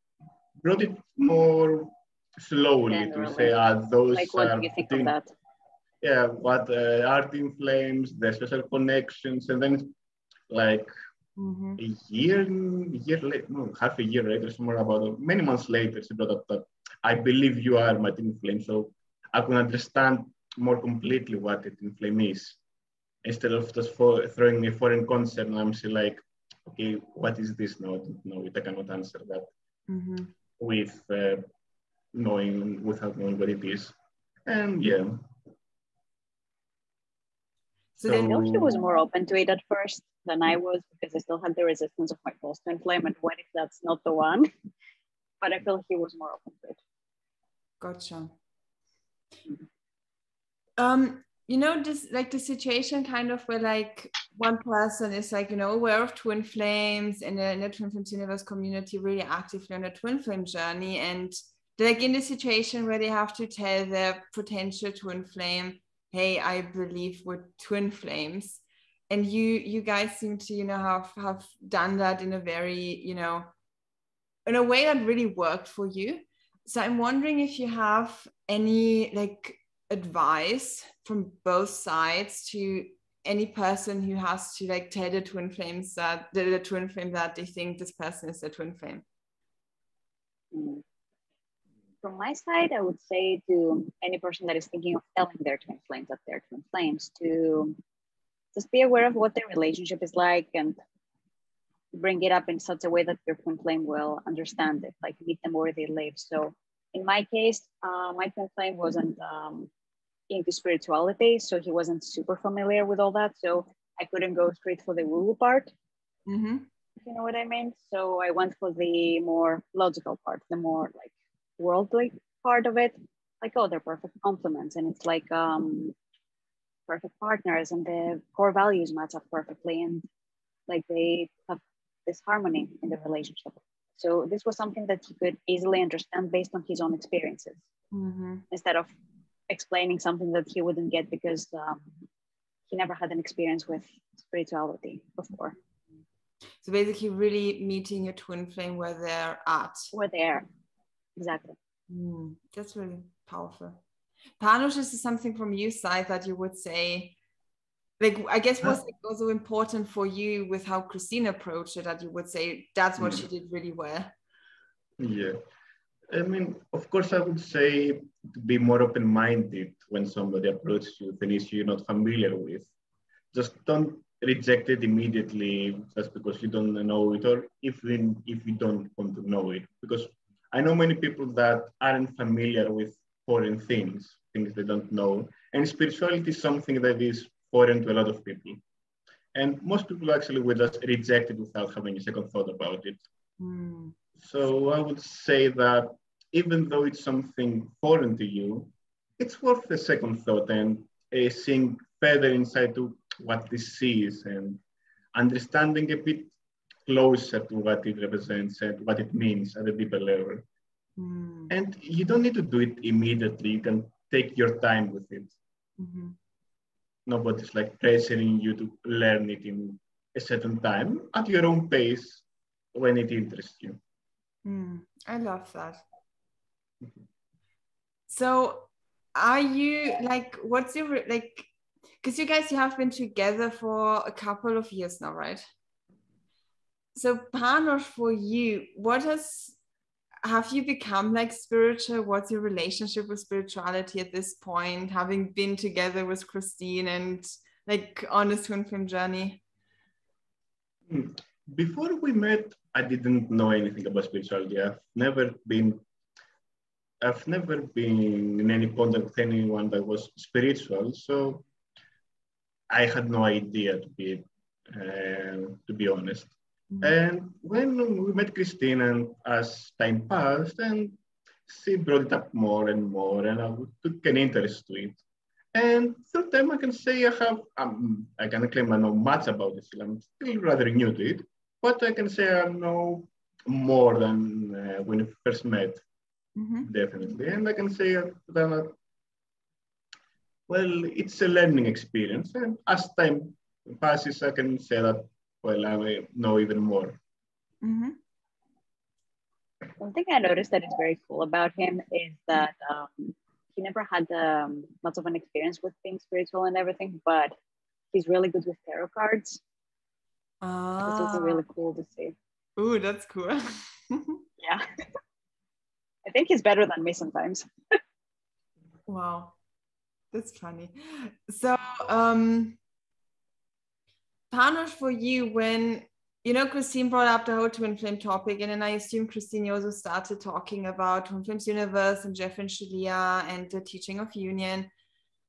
brought it more slowly Generally. to say, ah, those like what do you think of that? Yeah, what uh, art in flames, the special connections, and then like mm-hmm. a year, year later, no, half a year later, somewhere about many months later, she brought up that I believe you are my twin flame, so I can understand more completely what a twin flame is. Instead of just for, throwing me a foreign concept, I'm still like, okay, what is this? No, I don't know it. I cannot answer that. Mm-hmm with uh, knowing without knowing what it is. And yeah. So, so I know he was more open to it at first than I was because I still had the resistance of my twin flame. And what if that's not the one? But I feel he was more open to it. Gotcha. Um, you know, this like the situation kind of where like one person is like, you know, aware of twin flames and in the twin flames universe community really actively on a twin flame journey. And like in the situation where they have to tell their potential twin flame, hey, I believe with twin flames. And you you guys seem to, you know, have have done that in a very, you know, in a way that really worked for you. So I'm wondering if you have any like advice from both sides to any person who has to like tell the twin flames that the, the twin flame that they think this person is a twin flame from my side i would say to any person that is thinking of telling their twin flames that they're twin flames to just be aware of what their relationship is like and bring it up in such a way that your twin flame will understand it like meet them where they live so in my case uh, my twin flame wasn't um, into spirituality, so he wasn't super familiar with all that. So I couldn't go straight for the woo part. Mm-hmm. you know what I mean? So I went for the more logical part, the more like worldly part of it. Like, oh, they're perfect complements, and it's like um, perfect partners, and the core values match up perfectly, and like they have this harmony in the relationship. So this was something that he could easily understand based on his own experiences, mm-hmm. instead of explaining something that he wouldn't get because um, he never had an experience with spirituality before. So basically, really meeting your twin flame where they're at. Where they are, exactly. Mm, that's really powerful. Panos, is something from your side that you would say, like I guess was also important for you with how Christine approached it that you would say that's what mm. she did really well. Yeah, I mean, of course, I would say to be more open minded when somebody approaches you with an issue you're not familiar with. Just don't reject it immediately just because you don't know it or even if you don't want to know it. Because I know many people that aren't familiar with foreign things, things they don't know. And spirituality is something that is foreign to a lot of people. And most people actually will just reject it without having a second thought about it. Mm. So I would say that even though it's something foreign to you, it's worth a second thought and uh, seeing further inside to what this is and understanding a bit closer to what it represents and what it means at a deeper level. Mm. And you don't need to do it immediately. You can take your time with it. Mm-hmm. Nobody's like pressuring you to learn it in a certain time at your own pace when it interests you. Mm, I love that. So, are you like, what's your like? Because you guys, you have been together for a couple of years now, right? So, Panos, for you, what has have you become like spiritual? What's your relationship with spirituality at this point? Having been together with Christine and like on this flame journey? Hmm. Before we met, I didn't know anything about spirituality. I've never been I've never been in any contact with anyone that was spiritual, so I had no idea to be uh, to be honest. Mm-hmm. And when we met Christine, and as time passed, and she brought it up more and more, and I took an interest to it. And through time, I can say I have, um, I can claim I know much about this. I'm still rather new to it, but I can say I know more than uh, when we first met, mm-hmm. definitely. And I can say that, well, it's a learning experience. And as time passes, I can say that, well, I know even more. Mm-hmm. One thing I noticed that is very cool about him is that um, he never had um, much of an experience with being spiritual and everything, but he's really good with tarot cards. Ah. It's also really cool to see. Ooh, that's cool. yeah. I think he's better than me sometimes. wow. That's funny. So, um, Panos, for you, when you know, Christine brought up the whole twin flame topic, and then I assume Christine also started talking about twin flames universe and Jeff and Shaleia and the teaching of union.